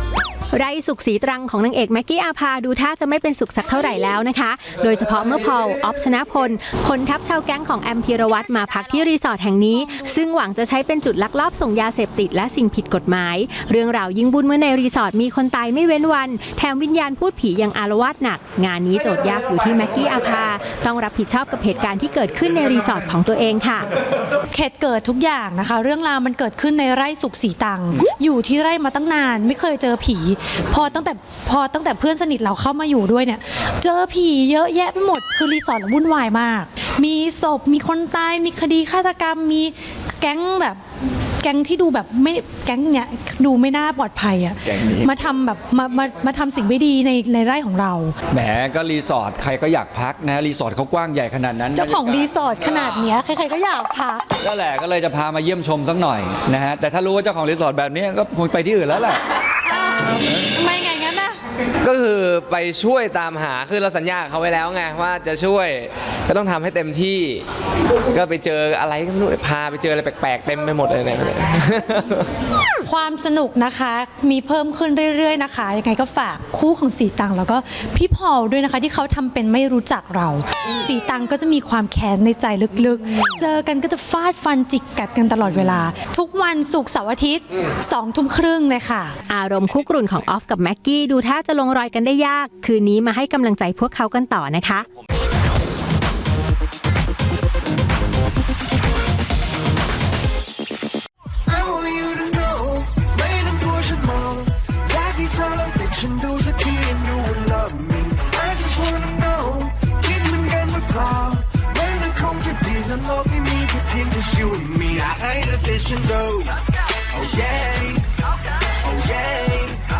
ไร่สุขสีตรังของนางเอกแม็กกี้อาภาดูท่าจะไม่เป็นสุขสักเท่าไหร่แล้วนะคะ โดยเฉพาะเมื่อพอลออฟชนะพล คนทัพชาวแก๊งของแอมพีรวัตรมาพักที่รีสอร์ทแห่งนี้ ซึ่งหวังจะใช้เป็นจุดลักลอบส่งยาเสพติดและสิ่งผิดกฎหมาย เรื่องราวยิ่งบุญเมื่อในรีสอร์ทมีคนตายไม่เว้นวัน แถมวิญญาณพูดผียังอารวาสหนัก งานนี้โจทย์ยากอยู่ที่แม็กกี้อาภาต้องรับผิดชอบกับเหตุการณ์ที่เกิดขึ้นในรีสอร์ทของตัวเองค่ะเหตุเกิดทุกอย่างนะคะ เรื่องราวมันเกิดขึ้นในไร่สุขสีตังอยู่ที่ไร่มาตั้งนาน ไม่เคยเจอผีพอตั้งแต่พอตั้งแต่เพื่อนสนิทเราเข้ามาอยู่ด้วยเนี่ย เจอผีเยอะแยะไปหมด คือรีสอร์ทเราวุ่นวายมาก มีศพมีคนตายมีคดีฆาตกรรมมีแก๊งแบบแก๊งที่ดูแบบไม่แก๊งเนี่ยดูไม่น่าปลอดภัยอะแก๊งนี้ มาทำแบบมามามาทำสิ่งไม่ดีในในไร่ของเรา แหมก็รีสอร์ทใครก็อยากพักนะรีสอร์ทเขากว้างใหญ่ขนาดนั้นเจ้าของบยกศรีสอร์ทขนาดเนี้ยใครๆก็อยากพัก นั่นแหละก็เลยจะพามาเยี่ยมชมสักหน่อยนะฮะแต่ถ้ารู้ว่าเจ้าของรีสอร์ทแบบนี้ก็คงไปที่อื่นแล้วแหละ ไม่ไงงั้นนะ ก็คือไปช่วยตามหาคือเราสัญญากับเขาไว้แล้วไงว่าจะช่วยก็ต้องทำให้เต็มที่ ก็ไปเจออะไรก็ไม่รู้พาไปเจออะไรแปลกๆเต็มไปหมดเลยเนี่ยความสนุกนะคะมีเพิ่มขึ้นเรื่อย ๆ นะคะยังไงก็ฝากคู่ของสีตังแล้วก็พี่พอลด้วยนะคะที่เขาทำเป็นไม่รู้จักเรา สีตังก็จะมีความแค้นในใจลึกๆ เจอกันก็จะฟาดฟันจิกกัดกันตลอดเวลา ทุกวันศุกร์เสาร์อาทิตย์สองทุ่มครึ่งเลยค่ะ อารมณ์คุกรุ่นของออฟกับแม็กกี้ดูท่าจะลงรอยกันได้ยาก คืนนี้มาให้กำลังใจพวกเขากันต่อนะคะฉันมองอยากให้เธอลองติดฉันดูสักที and you will love me I just wanna know คิดเหมือนกันหรือเปล่ามันก็คงจะดีถ้าโลกนี้มีแค่เพียงแต่ you and me อยากให้เธอติด